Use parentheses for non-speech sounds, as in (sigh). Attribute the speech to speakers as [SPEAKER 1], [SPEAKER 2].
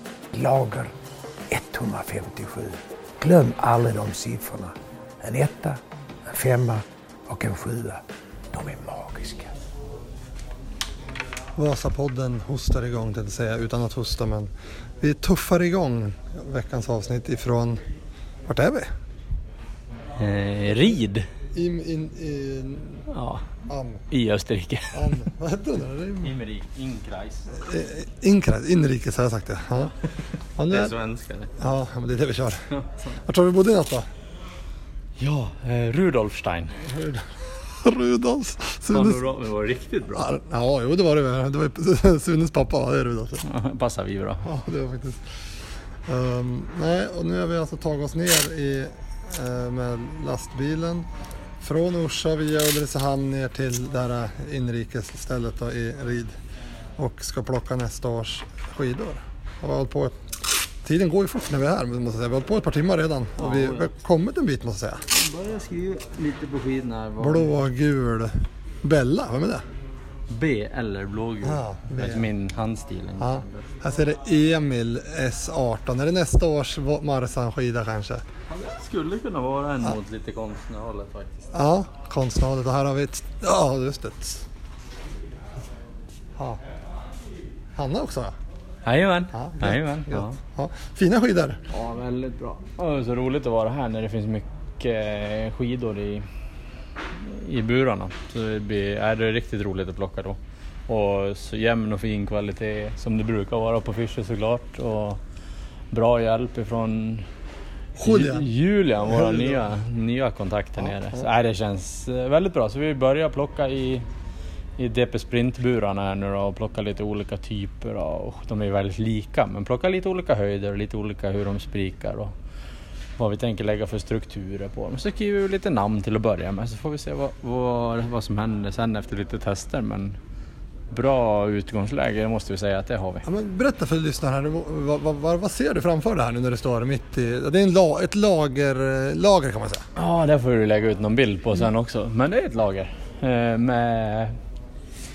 [SPEAKER 1] Lager 157. Glöm aldrig de siffrorna. En etta, en femma och en sjua. De är magiska.
[SPEAKER 2] Vasapodden hostar igång tänkte jag säga utan att hosta men vi tuffar igång veckans avsnitt ifrån, vart är vi?
[SPEAKER 3] Eh, rid
[SPEAKER 2] In, in, in,
[SPEAKER 3] ja,
[SPEAKER 2] am,
[SPEAKER 3] i Österrike.
[SPEAKER 2] am, vad heter det? (laughs) nu?
[SPEAKER 3] Immerik, Inkreis.
[SPEAKER 2] Eh, Inkras, inrikes har jag sagt det. Ja. Ja,
[SPEAKER 3] Det är svenska det.
[SPEAKER 2] ja, men det är det vi kör. Vart har vi bodde i natt då?
[SPEAKER 3] Ja, eh, Rudolfstein. (laughs)
[SPEAKER 2] Rudolfs.
[SPEAKER 3] Fan,
[SPEAKER 2] Sunes...
[SPEAKER 3] det var, det var riktigt bra.
[SPEAKER 2] Ja, Ja, jo det var det. Det var (laughs) Sunes pappa, va? det är Rudolf.
[SPEAKER 3] Passar vi bra.
[SPEAKER 2] Ja, det var faktiskt. Ehm, nej, och nu har vi alltså tagit oss ner i, eh, med lastbilen från Orsa via Ulricehamn ner till det här inrikesstället då, i Rid och ska plocka nästa års skidor. Har hållit på, tiden går ju fort när vi är här, måste jag säga. Vi har hållit på ett par timmar redan och vi har kommit en bit måste jag säga.
[SPEAKER 3] Börjar skriva lite på skidorna.
[SPEAKER 2] Blå, gul, Bella, vem är det?
[SPEAKER 3] B eller blågul.
[SPEAKER 2] Ja, B.
[SPEAKER 3] Alltså min handstil.
[SPEAKER 2] Ja, här ser det Emil S18. Är det nästa års Marsan-skida kanske?
[SPEAKER 3] Det skulle kunna vara en mot lite konstnärhållet faktiskt.
[SPEAKER 2] Ja, konstnärligt. Och här har vi ett... Ja, just det. Ja. Hanna också ja.
[SPEAKER 3] Jajamän.
[SPEAKER 2] Ja,
[SPEAKER 3] Jajamän. Ja.
[SPEAKER 2] Ja. Fina skidor.
[SPEAKER 3] ja, väldigt bra. Ja, det är så roligt att vara här när det finns mycket skidor i, i burarna. Så det, blir, är det riktigt roligt att plocka då. Och så jämn och fin kvalitet som det brukar vara på Fischer såklart. Och bra hjälp ifrån
[SPEAKER 2] Julian.
[SPEAKER 3] Ju- Julian, vår nya, nya kontakt här
[SPEAKER 2] Ja,
[SPEAKER 3] nere. Så, nej, det känns eh, väldigt bra. Så vi börjar plocka i, i DP Sprint-burarna här nu då och plocka lite olika typer. då. Och de är väldigt lika men plocka lite olika höjder och lite olika hur de sprikar. Och vad vi tänker lägga för strukturer på dem. Så skriver vi lite namn till att börja med så får vi se vad, vad, vad som händer sen efter lite tester. Men bra utgångsläge det måste vi säga att det har vi.
[SPEAKER 2] Ja, berätta för lyssnarna. Vad, vad, vad, ser du framför dig här nu när du står mitt i... Det är en la, ett lager, lager kan man säga.
[SPEAKER 3] Ja, det får du lägga ut någon bild på sen också. Men det är ett lager eh, med